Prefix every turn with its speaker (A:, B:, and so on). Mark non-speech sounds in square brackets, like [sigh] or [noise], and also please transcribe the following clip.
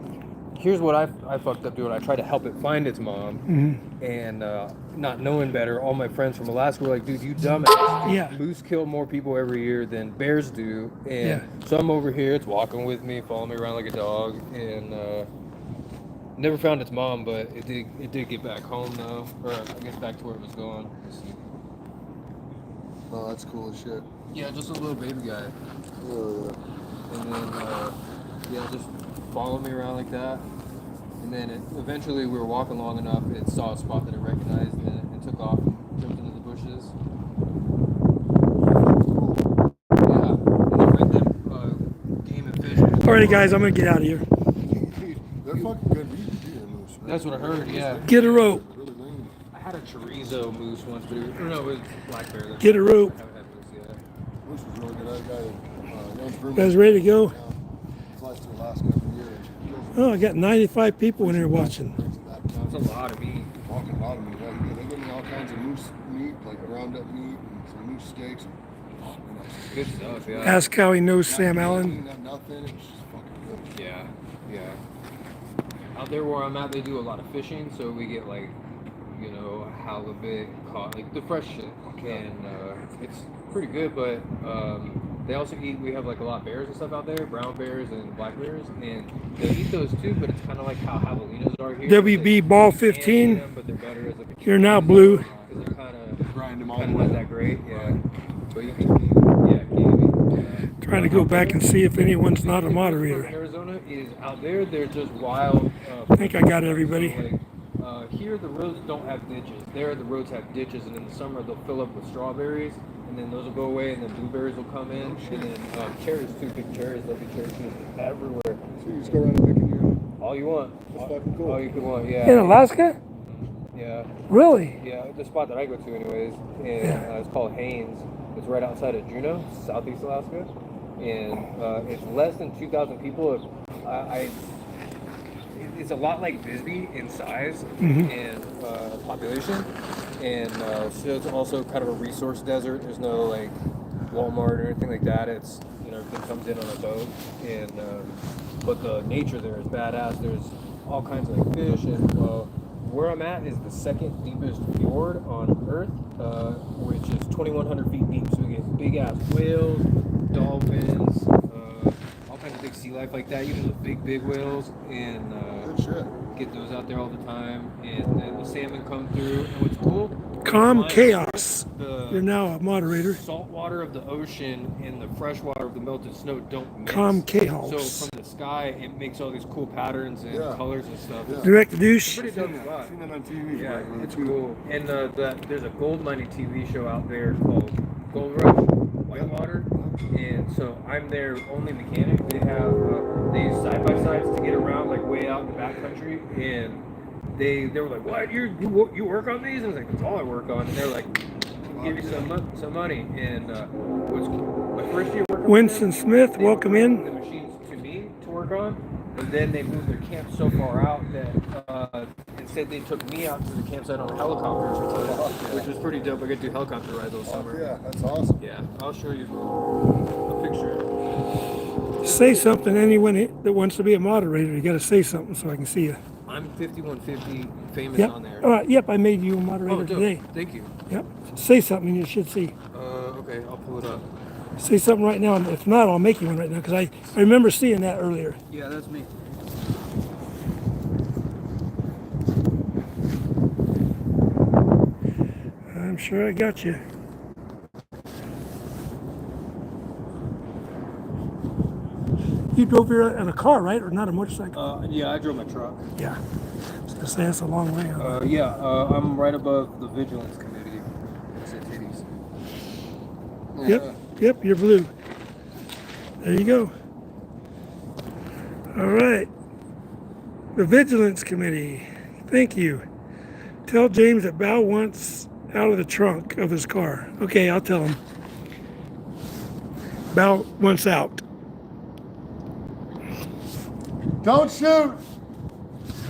A: here's what I, I fucked up doing. I tried to help it find its mom,
B: Mm-hmm.
A: and uh, not knowing better, all my friends from Alaska were like, "Dude, you dumbass!
B: Yeah.
A: Moose kill more people every year than bears do." And
B: Yeah.
A: so I'm over here. It's walking with me, following me around like a dog, and. Uh, Never found its mom, but it did. It did get back home though, or I guess back to where it was going. Let's see.
C: Oh, that's cool as [laughs] shit.
A: Yeah, just a little baby guy.
C: Uh,
A: and then uh, yeah, it just followed me around like that. And then it, eventually, we were walking long enough, it saw a spot that it recognized and it, it took off and jumped into the bushes. Yeah, and then right then, uh, game and fish.
B: Alrighty, guys, I'm gonna get out of here.
C: dude, they're fucking good. We used to do that moose, right?
A: That's what I heard, yeah.
B: Get a rope.
C: Really lean.
A: I had a chorizo moose once, but it was, no, it was black bear. that's-
B: Get a rope.
A: I haven't had moose yet.
C: Moose was really good. That guy, uh, Young's Brewman,
B: Guys, ready to go?
C: now flies to Alaska every year. and kills them.
B: Oh, I got 95 people in here watching.
C: Brings them back.
A: That's a lot of meat.
C: Walking a lot of meat. Like, they give me all kinds of moose meat, like ground up meat and some moose steaks. And, oh, man, that's
A: Good stuff, yeah.
B: Ask how he knows
C: not
B: Sam
C: guaranteed,
B: Allen.
C: Not nothing. It's just fucking good.
A: Yeah, yeah. Out there where I'm at, they do a lot of fishing, so we get like, you know, halibut, caught, like the fresh shit, and uh, it's pretty good. But um, they also eat. We have like a lot of bears and stuff out there, brown bears and black bears, and they eat those too. But it's kind of like how javelinas are here.
B: WB
A: They
B: Ball
A: can't eat
B: 15.
A: them, but they're better as a-
B: You're now blue.
A: 'cause they're kind of
C: Grind them all
A: kind
C: the
A: of
C: way.
A: not that great. Yeah, but you can, yeah, gamey, yeah.
B: Trying to go back and see if anyone's not a
A: From
B: moderator.
A: Arizona is out there. They're just wild. Uh,
B: I think I got everybody.
A: like, uh, here the roads don't have ditches. There the roads have ditches, and in the summer they'll fill up with strawberries, and then those will go away, and then blueberries will come in, and then uh, cherries too. Big cherries. There'll be cherries everywhere.
C: So you just go around and pick your own.
A: All you want.
C: That's fucking cool.
A: All you can want.
B: In
A: Yeah.
B: Alaska?
A: Yeah.
B: Really?
A: Yeah. The spot that I go to, anyways, and
B: Yeah.
A: uh, it's called Haynes. It's right outside of Juneau, Southeast Alaska, and uh, it's less than 2,000 people. If- I, I it- it's a lot like Bisbee in size and uh, population, and uh, so it's also kind of a resource desert. There's no like Walmart or anything like that. It's you know everything comes in on a boat, and um, but the nature there is badass. There's all kinds of like fish, and uh, where I'm at is the second deepest fjord on Earth, uh, which is 2,100 feet deep. So we get big ass whales, dolphins. Uh, all kinds of big sea life like that, even the big, big whales, and uh,
C: Good shit.
A: get those out there all the time. And then the salmon come through. And what's cool?
B: Calm
A: is
B: chaos. You're
A: The
B: now a moderator.
A: salt water of the ocean and the fresh water of the melted snow don't mix.
B: Calm
A: So
B: chaos.
A: from the sky, it makes all these cool patterns and
C: Yeah.
A: colors and stuff.
C: Yeah.
B: Direct douche.
A: Pretty dope spot.
C: Seen that on TV.
A: Yeah,
C: right, man?
A: it's cool. And uh, the, there's a gold mining TV show out there called Gold Rush Whitewater, and so I'm their only mechanic. They have uh, they use side by sides to get around like way out in the backcountry, and they they were like, "What you you wo- you work on these?" And I was like, "That's all I work on." And they're like, "We'll "Give you some mon- some money." And uh, was my first year working. with
B: Winston
A: them,
B: Smith,
A: they
B: welcome
A: were-
B: in.
A: the machines to me to work on, and then they moved their camp so far out that uh, instead they took me out to the campsite on a helicopter, which was, which was pretty dope. I got to do helicopter rides all summer.
C: Yeah, that's awesome.
A: Yeah, I'll show you a picture.
B: Say something, anyone that wants to be a moderator. You gotta say something so I can see you.
A: I'm 5150 famous
B: Yep.
A: on there.
B: All right, yep, I made you a
A: oh,
B: moderator
A: dope.
B: today.
A: Thank you.
B: Yep. Say something, you should see.
A: Uh, okay, I'll pull it up.
B: Say something right now. and If not, I'll make you one right now because I, I remember seeing that earlier.
A: Yeah, that's me.
B: I'm sure I got you. You drove here in a car, right? Or not a motorcycle?
A: Uh, yeah, I drove my truck.
B: Yeah. I was gonna say that's a long way. huh?
A: Uh, yeah, uh, I'm right above the vigilance committee. It's at titties.
B: Uh,
A: Uh,
B: Yep, yep, you're blue. There you go. All right. The Vigilance Committee, thank you. Tell James that Bow wants out of the trunk of his car. Okay, I'll tell him. Bow wants out.
C: Don't shoot.